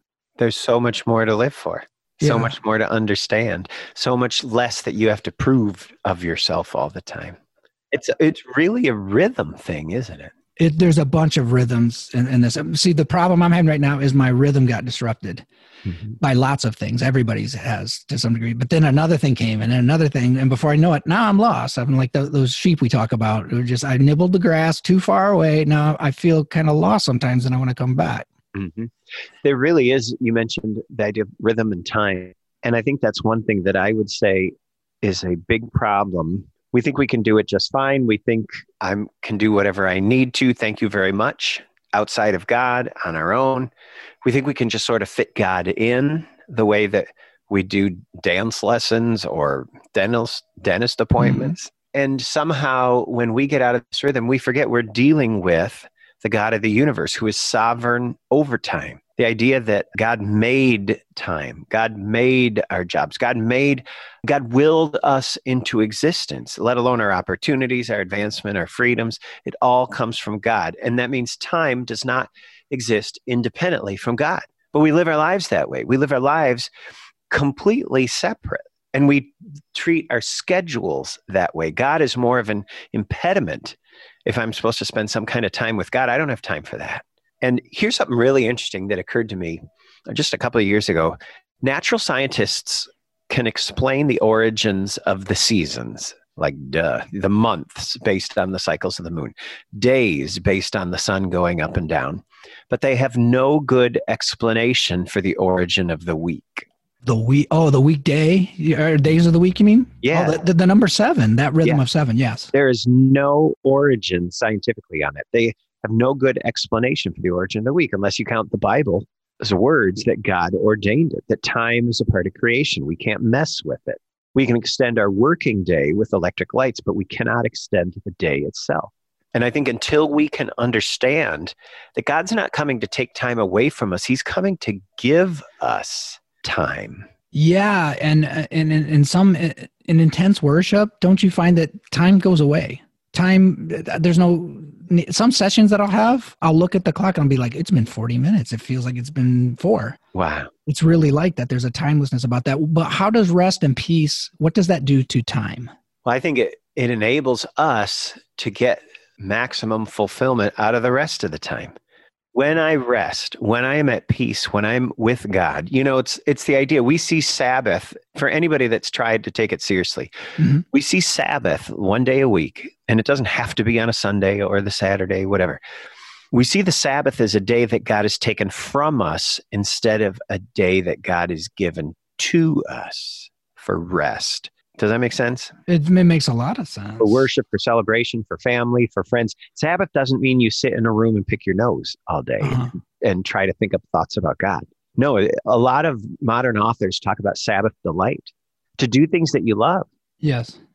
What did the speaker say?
There's so much more to live for, so much more to understand, so much less that you have to prove of yourself all the time. It's, it's really a rhythm thing, isn't it? It, there's a bunch of rhythms in, in, this. See, the problem I'm having right now is my rhythm got disrupted mm-hmm. by lots of things. Everybody's has to some degree. But then another thing came and then another thing. And before I know it, now I'm lost. I'm like the, those sheep we talk about. just, I nibbled the grass too far away. Now I feel kind of lost sometimes and I want to come back. Mm-hmm. There really is, you mentioned the idea of rhythm and time. And I think that's one thing that I would say is a big problem we think we can do it just fine. We think I can do whatever I need to. Thank you very much. Outside of God, on our own, we think we can just sort of fit God in the way that we do dance lessons or dentist dentist appointments. Mm-hmm. And somehow, when we get out of this rhythm, we forget we're dealing with the God of the universe who is sovereign over time the idea that God made time, God made our jobs, God made, God willed us into existence, let alone our opportunities, our advancement, our freedoms. It all comes from God. And that means time does not exist independently from God. But we live our lives that way. We live our lives completely separate and we treat our schedules that way. God is more of an impediment. If I'm supposed to spend some kind of time with God, I don't have time for that. And here's something really interesting that occurred to me just a couple of years ago. Natural scientists can explain the origins of the seasons, like duh, the months based on the cycles of the moon, days based on the sun going up and down, but they have no good explanation for the origin of the week. The week oh the weekday? Or days of the week you mean? Yeah. Oh, the, the, the, number seven that rhythm yeah. of seven yes. There is no origin scientifically on it. They have no good explanation for the origin of the week unless you count the bible as words that god ordained it that time is a part of creation we can't mess with it we can extend our working day with electric lights but we cannot extend the day itself and I think until we can understand that God's not coming to take time away from us, He's coming to give us time. Yeah, and and in, in some in intense worship, don't you find that time goes away? Time, there's no some sessions that I'll have. I'll look at the clock and I'll be like, it's been 40 minutes. It feels like it's been four. Wow, it's really like that. There's a timelessness about that. But how does rest and peace? What does that do to time? Well, I think it it enables us to get maximum fulfillment out of the rest of the time when I rest, when I am at peace, when I'm with God, you know, it's it's the idea. We see Sabbath for anybody that's tried to take it seriously. Mm-hmm. We see Sabbath one day a week, and it doesn't have to be on a Sunday or the Saturday, whatever. We see the Sabbath as a day that God has taken from us instead of a day that God has given to us for rest. Does that make sense? It, it, makes a lot of sense. For worship, for celebration, for family, for friends. Sabbath doesn't mean you sit in a room and pick your nose all day uh-huh. and, and try to think up thoughts about God. No, a lot of modern authors talk about Sabbath delight to do things that you love. Yes.